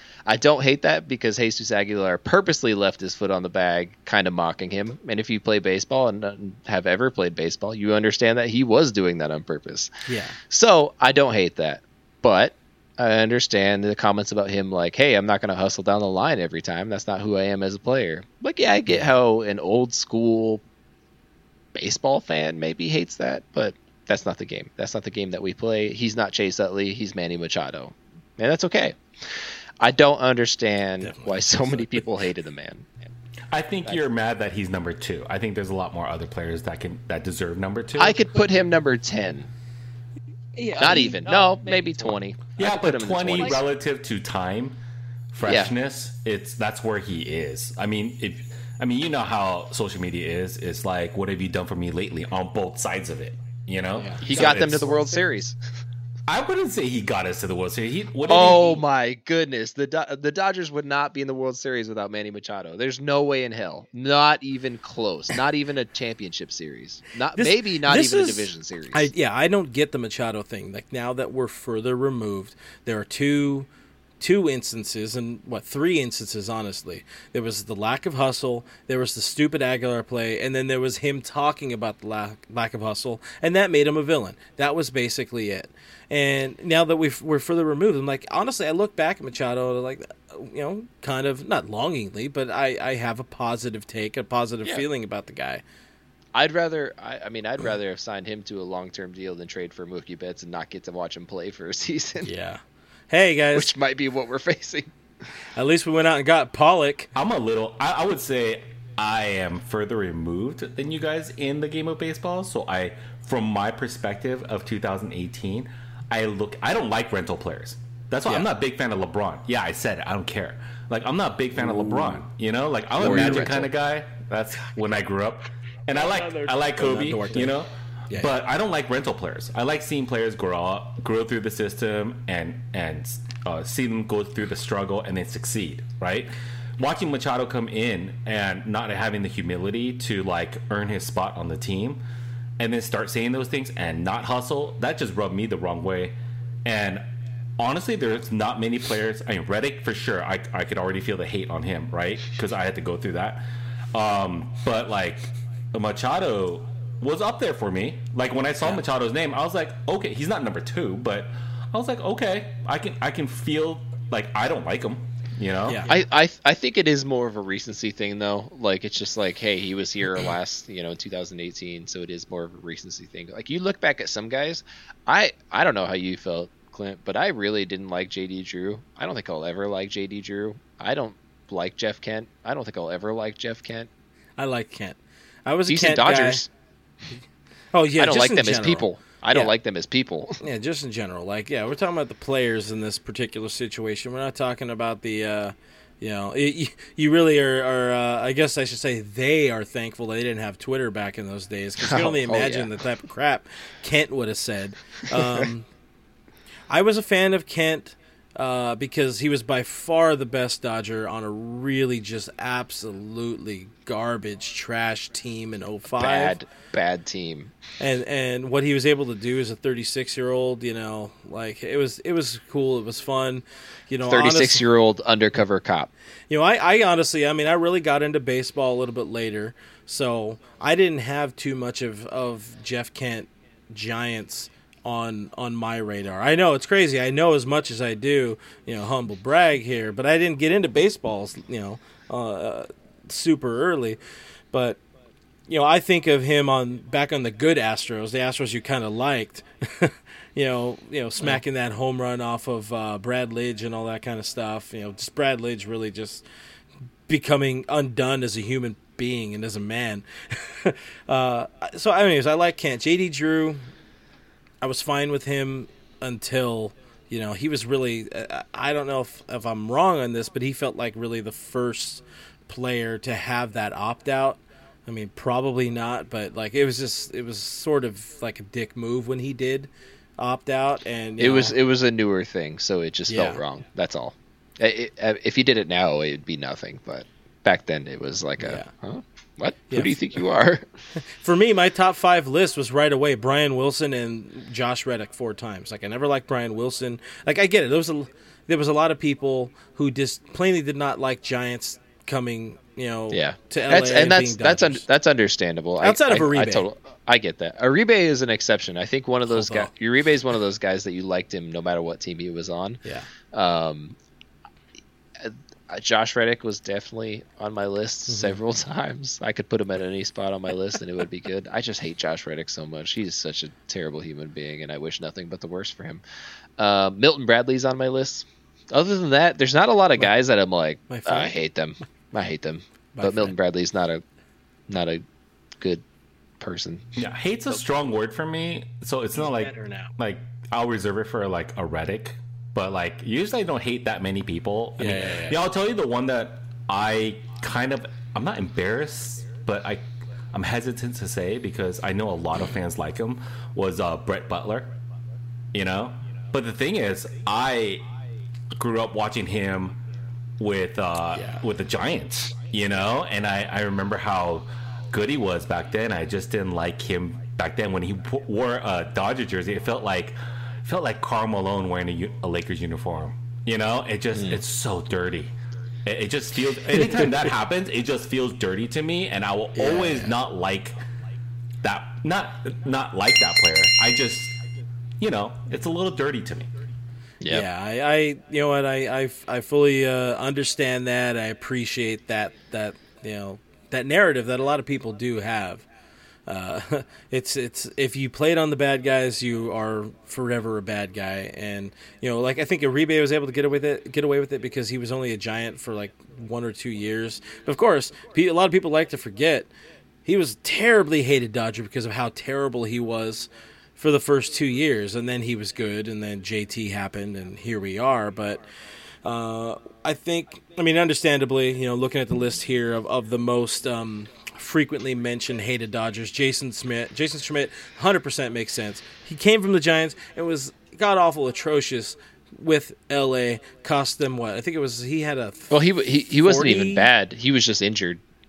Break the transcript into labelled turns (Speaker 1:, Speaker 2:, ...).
Speaker 1: I don't hate that because Jesus Aguilar purposely left his foot on the bag, kind of mocking him. And if you play baseball and have ever played baseball, you understand that he was doing that on purpose.
Speaker 2: Yeah,
Speaker 1: So I don't hate that, but I understand the comments about him like, "Hey, I'm not going to hustle down the line every time. That's not who I am as a player." Like, yeah, I get how an old school baseball fan maybe hates that, but that's not the game. That's not the game that we play. He's not Chase Utley. He's Manny Machado, and that's okay. I don't understand
Speaker 2: Definitely
Speaker 1: why so many people hated the man.
Speaker 3: I think you're mad that he's number two. I think there's a lot more other players that can that deserve number two.
Speaker 1: I could put him number ten. Yeah, Not even. No, maybe twenty. I
Speaker 3: yeah,
Speaker 1: put
Speaker 3: but
Speaker 1: him in the
Speaker 3: twenty relative to time, freshness, it's that's where he is. I mean, if I mean, you know how social media is. It's like, what have you done for me lately? On both sides of it, you know.
Speaker 1: He
Speaker 3: So
Speaker 1: got them to the World Series.
Speaker 3: I wouldn't say he got us to the World Series. He, what did
Speaker 1: Oh
Speaker 3: he,
Speaker 1: my goodness, the Do- the Dodgers would not be in the World Series without Manny Machado. There's no way in hell, not even close, not even a championship series, not
Speaker 2: This-
Speaker 1: maybe not even
Speaker 2: is-
Speaker 1: a division series.
Speaker 2: I yeah, I don't get the Machado thing. Like now that we're further removed, there are two two instances and what three instances honestly. There was the lack of hustle, there was the stupid Aguilar play, and then there was him talking about the lack lack of hustle, and that made him a villain. That was basically it. And now that we've, we're further removed, I'm like, honestly, I look back at Machado like, you know, kind of not longingly, but I, I have a positive take, a positive
Speaker 1: Yeah.
Speaker 2: feeling about the guy.
Speaker 1: I'd rather, I, I mean, I'd rather have signed him to a long term deal than trade for Mookie Betts and not get to watch him play for a season,
Speaker 2: Yeah. Hey guys,
Speaker 1: which might be what we're facing.
Speaker 2: At least we went out and got Pollock.
Speaker 3: I'm a little. I, I would say I am further removed than you guys in the game of baseball. So I, from my perspective of 2018, I look. I don't like rental players. That's why
Speaker 2: Yeah.
Speaker 3: I'm not a big fan of LeBron. Yeah, I said it. I don't care. Like I'm not a big fan of LeBron. You know, like I'm a
Speaker 1: Or you
Speaker 3: Magic
Speaker 1: rental.
Speaker 3: kind of guy. That's when I grew up, and I like I like Kobe. You know,
Speaker 2: Yeah,
Speaker 3: but I don't like rental players. I like seeing players grow up, grow through the system, and and uh, see them go through the struggle and then succeed. Right? Watching Machado come in and not having the humility to like earn his spot on the team, and then start saying those things and not hustle, that just rubbed me the wrong way. And honestly, there's not many players. I mean, Reddick for sure. I I could already feel the hate on him, right? Because I had to go through that. Um, but like Machado was up there for me. Like when I saw Machado's name, I was like, okay, he's not number two, but I was like, okay, I can I can feel like I don't like him, you know?
Speaker 2: Yeah.
Speaker 1: I, I I think it is more of a recency thing though. Like it's just like, hey, he was here last, you know, in 2018, so it is more of a recency thing. Like you look back at some guys, I I don't know how you felt, Clint, but I really didn't like JD Drew. I don't think I'll ever like JD Drew. I don't like Jeff Kent. I don't think I'll ever like Jeff Kent.
Speaker 2: I like Kent. I was a
Speaker 1: Decent
Speaker 2: Kent guy. Oh yeah,
Speaker 1: I don't like them as people. I don't like them as people.
Speaker 2: Yeah, just in general. Like, yeah, we're talking about the players in this particular situation. We're not talking about the, uh, you know, it, you, you really are. are uh, I guess I should say they are thankful they didn't have Twitter back in those days because you can only
Speaker 1: Oh, oh,
Speaker 2: imagine
Speaker 1: yeah.
Speaker 2: the type of crap Kent would have said. Um, I was a fan of Kent uh, because he was by far the best Dodger on a really just absolutely garbage trash team in 05
Speaker 1: Bad, bad team.
Speaker 2: and and what he was able to do as a 36 year old you know like it was it was cool it was fun you know
Speaker 1: 36
Speaker 2: honest-
Speaker 1: year old undercover cop.
Speaker 2: you know I, I honestly i mean i really got into baseball a little bit later so i didn't have too much of of jeff kent giants on on my radar i know it's crazy i know as much as i do you know humble brag here but i didn't get into baseballs you know uh, super early but you know, I think of him on back on the good Astros, the Astros you kind of liked. you know, you know, smacking that home run off of uh, Brad Lidge and all that kind of stuff. You know, just Brad Lidge really just becoming undone as a human being and as a man. uh, so, anyways, I like Kent. JD Drew, I was fine with him until you know he was really. I don't know if if I'm wrong on this, but he felt like really the first player to have that opt out. I mean, probably not, but like it was just it was sort of like a dick move when he did opt out, and
Speaker 1: It was it was a newer thing, so it just felt wrong. That's all. It, it, if you did it now, it'd be nothing. But back then, it was like a huh? What?
Speaker 2: Yeah.
Speaker 1: Who do you think you are?
Speaker 2: for me, my top five list was right away Brian Wilson and Josh Reddick four times. Like I never liked Brian Wilson. Like I get it. There was a there was a lot of people who just plainly did not like Giants coming. You know,
Speaker 1: yeah,
Speaker 2: to LA
Speaker 1: that's and that's
Speaker 2: being
Speaker 1: that's un, that's understandable. I-
Speaker 2: Outside of
Speaker 1: I, I, total- I get that. Uribe is an exception. I think one of those guys. Uribe is one of those guys that you liked him no matter what team he was on.
Speaker 2: yeah.
Speaker 1: Um, uh, Josh Reddick was definitely on my list
Speaker 2: Mm-hmm.
Speaker 1: several times. I could put him at any spot on my list and it would be good. I just hate Josh Reddick so much. He's such a terrible human being, and I wish nothing but the worst for him. Uh, Milton Bradley's on my list. Other than that, there's not a lot of guys that I'm like, "Oh, I hate them. I hate them.
Speaker 2: My
Speaker 1: but Milton
Speaker 2: friend.
Speaker 1: Bradley's not a not a good person.
Speaker 3: Yeah, hate's a strong word for me. So it's not like
Speaker 2: now.
Speaker 3: like I'll reserve it for like a Reddick, but like usually I don't hate that many people. I
Speaker 2: Yeah,
Speaker 3: mean,
Speaker 2: yeah, yeah.
Speaker 3: I'll tell you the one that I kind of I'm not embarrassed, but I I'm hesitant to say because I know a lot of fans like him was uh, Brett Butler. You know, but the thing is, I grew up watching him with uh,
Speaker 2: Yeah.
Speaker 3: with the Giants, you know, and I, I remember how good he was back then. I just didn't like him back then when he wore a Dodger jersey. It felt like felt like Karl Malone wearing a, u- a Lakers uniform. You know, it just it's so dirty. It, it just feels anytime that happens, it just feels dirty to me, and I will always not like that. Not not like that player. I just you know, it's a little dirty to me.
Speaker 1: Yep.
Speaker 2: Yeah, I, I, you know what, I, I, I fully uh, understand that. I appreciate that, that, you know, that narrative that a lot of people do have. Uh, it's, it's, if you played on the bad guys, you are forever a bad guy. And, you know, like I think Uribe was able to get away with it, get away with it because he was only a giant for like one or two years. But of course, a lot of people like to forget he was terribly hated Dodger because of how terrible he was for the first two years, and then he was good, and then JT happened, and here we are. But uh, I think, I mean, understandably, you know, looking at the list here of, of the most um, frequently mentioned hated Dodgers. Jason Schmidt. Jason Schmidt, 100% makes sense. He came from the Giants and was god awful, atrocious with LA. Cost them what? I think it was he had a
Speaker 1: Well, he he, he wasn't
Speaker 2: 40?
Speaker 1: even bad. He was just injured.